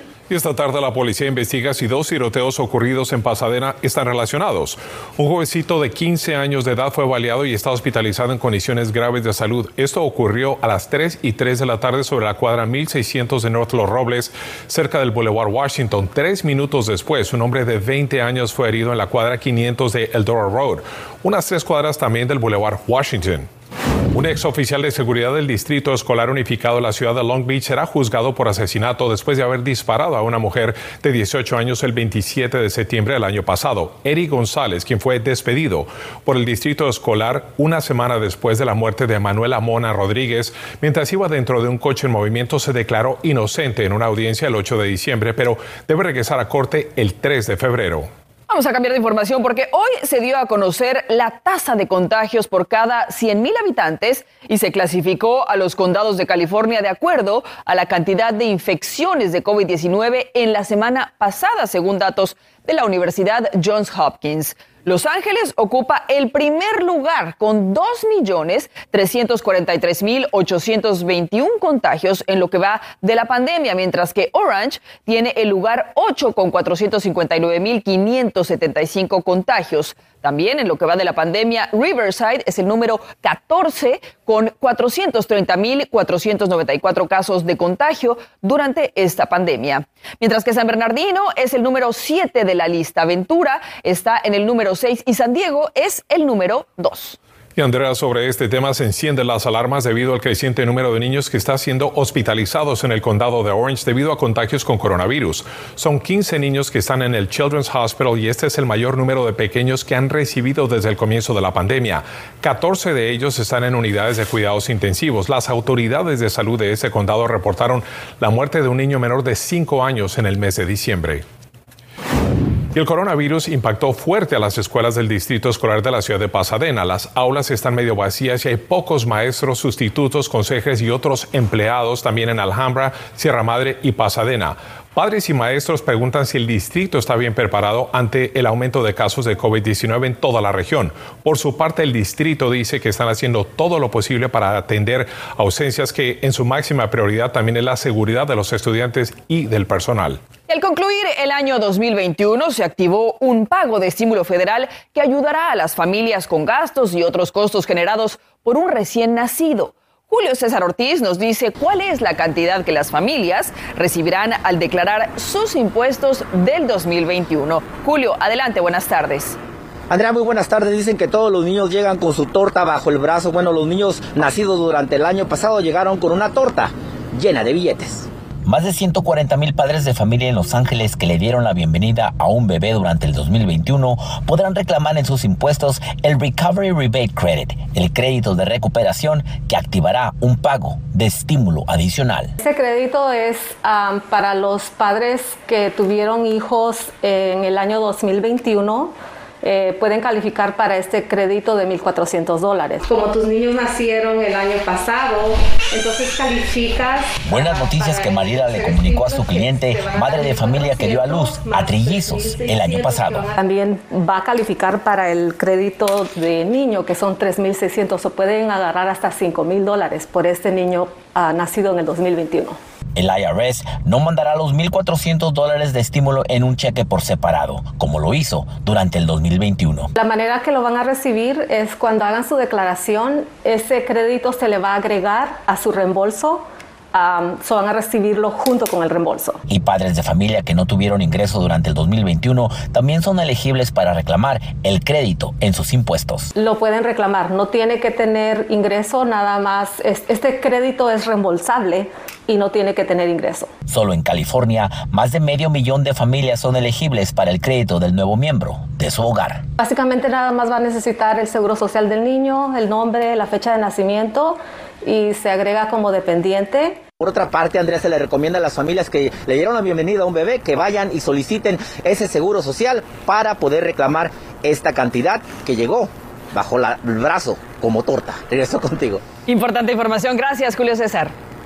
Esta tarde la policía investiga si dos tiroteos ocurridos en Pasadena están relacionados. Un jovencito de 15 años de edad fue baleado y está hospitalizado en condiciones graves de salud. Esto ocurrió a las 3 y 3 de la tarde sobre la cuadra 1600 de North Los Robles, cerca del Boulevard Washington. Tres minutos después, un hombre de 20 años fue herido en la cuadra 500 de Eldora Road, unas tres cuadras también del Boulevard Washington. Un ex oficial de seguridad del Distrito Escolar Unificado de la ciudad de Long Beach será juzgado por asesinato después de haber disparado a una mujer de 18 años el 27 de septiembre del año pasado. Eric González, quien fue despedido por el Distrito Escolar una semana después de la muerte de Manuela Mona Rodríguez, mientras iba dentro de un coche en movimiento, se declaró inocente en una audiencia el 8 de diciembre, pero debe regresar a corte el 3 de febrero. Vamos a cambiar de información porque hoy se dio a conocer la tasa de contagios por cada 100.000 habitantes y se clasificó a los condados de California de acuerdo a la cantidad de infecciones de COVID-19 en la semana pasada, según datos de la Universidad Johns Hopkins. Los Ángeles ocupa el primer lugar con 2.343.821 contagios en lo que va de la pandemia, mientras que Orange tiene el lugar 8 con 459.575 contagios. También en lo que va de la pandemia, Riverside es el número 14 con 430.494 casos de contagio durante esta pandemia. Mientras que San Bernardino es el número 7 de la lista. Ventura está en el número 6 y San Diego es el número 2. Y Andrea, sobre este tema se encienden las alarmas debido al creciente número de niños que está siendo hospitalizados en el condado de Orange debido a contagios con coronavirus. Son 15 niños que están en el Children's Hospital y este es el mayor número de pequeños que han recibido desde el comienzo de la pandemia. 14 de ellos están en unidades de cuidados intensivos. Las autoridades de salud de ese condado reportaron la muerte de un niño menor de 5 años en el mes de diciembre. El coronavirus impactó fuerte a las escuelas del distrito escolar de la ciudad de Pasadena. Las aulas están medio vacías y hay pocos maestros, sustitutos, consejeros y otros empleados también en Alhambra, Sierra Madre y Pasadena. Padres y maestros preguntan si el distrito está bien preparado ante el aumento de casos de COVID-19 en toda la región. Por su parte, el distrito dice que están haciendo todo lo posible para atender ausencias que en su máxima prioridad también es la seguridad de los estudiantes y del personal. Al concluir el año 2021 se activó un pago de estímulo federal que ayudará a las familias con gastos y otros costos generados por un recién nacido. Julio César Ortiz nos dice cuál es la cantidad que las familias recibirán al declarar sus impuestos del 2021. Julio, adelante, buenas tardes. Andrea, muy buenas tardes. Dicen que todos los niños llegan con su torta bajo el brazo. Bueno, los niños nacidos durante el año pasado llegaron con una torta llena de billetes. Más de 140 mil padres de familia en Los Ángeles que le dieron la bienvenida a un bebé durante el 2021 podrán reclamar en sus impuestos el Recovery Rebate Credit, el crédito de recuperación que activará un pago de estímulo adicional. Ese crédito es um, para los padres que tuvieron hijos en el año 2021 eh, pueden calificar para este crédito de 1.400 dólares. Como tus niños nacieron el año pasado, entonces calificas. Buenas noticias que Marida le comunicó a su cliente, madre de familia que dio a luz a trillizos el año pasado. También va a calificar para el crédito de niño, que son 3.600, o pueden agarrar hasta 5.000 dólares por este niño uh, nacido en el 2021. El IRS no mandará los 1.400 dólares de estímulo en un cheque por separado, como lo hizo durante el 2021. La manera que lo van a recibir es cuando hagan su declaración, ese crédito se le va a agregar a su reembolso Um, so van a recibirlo junto con el reembolso. Y padres de familia que no tuvieron ingreso durante el 2021 también son elegibles para reclamar el crédito en sus impuestos. Lo pueden reclamar, no tiene que tener ingreso, nada más. Este crédito es reembolsable y no tiene que tener ingreso. Solo en California, más de medio millón de familias son elegibles para el crédito del nuevo miembro de su hogar. Básicamente nada más va a necesitar el seguro social del niño, el nombre, la fecha de nacimiento y se agrega como dependiente. Por otra parte, Andrea se le recomienda a las familias que le dieron la bienvenida a un bebé que vayan y soliciten ese seguro social para poder reclamar esta cantidad que llegó bajo el brazo como torta. Regreso contigo. Importante información. Gracias, Julio César.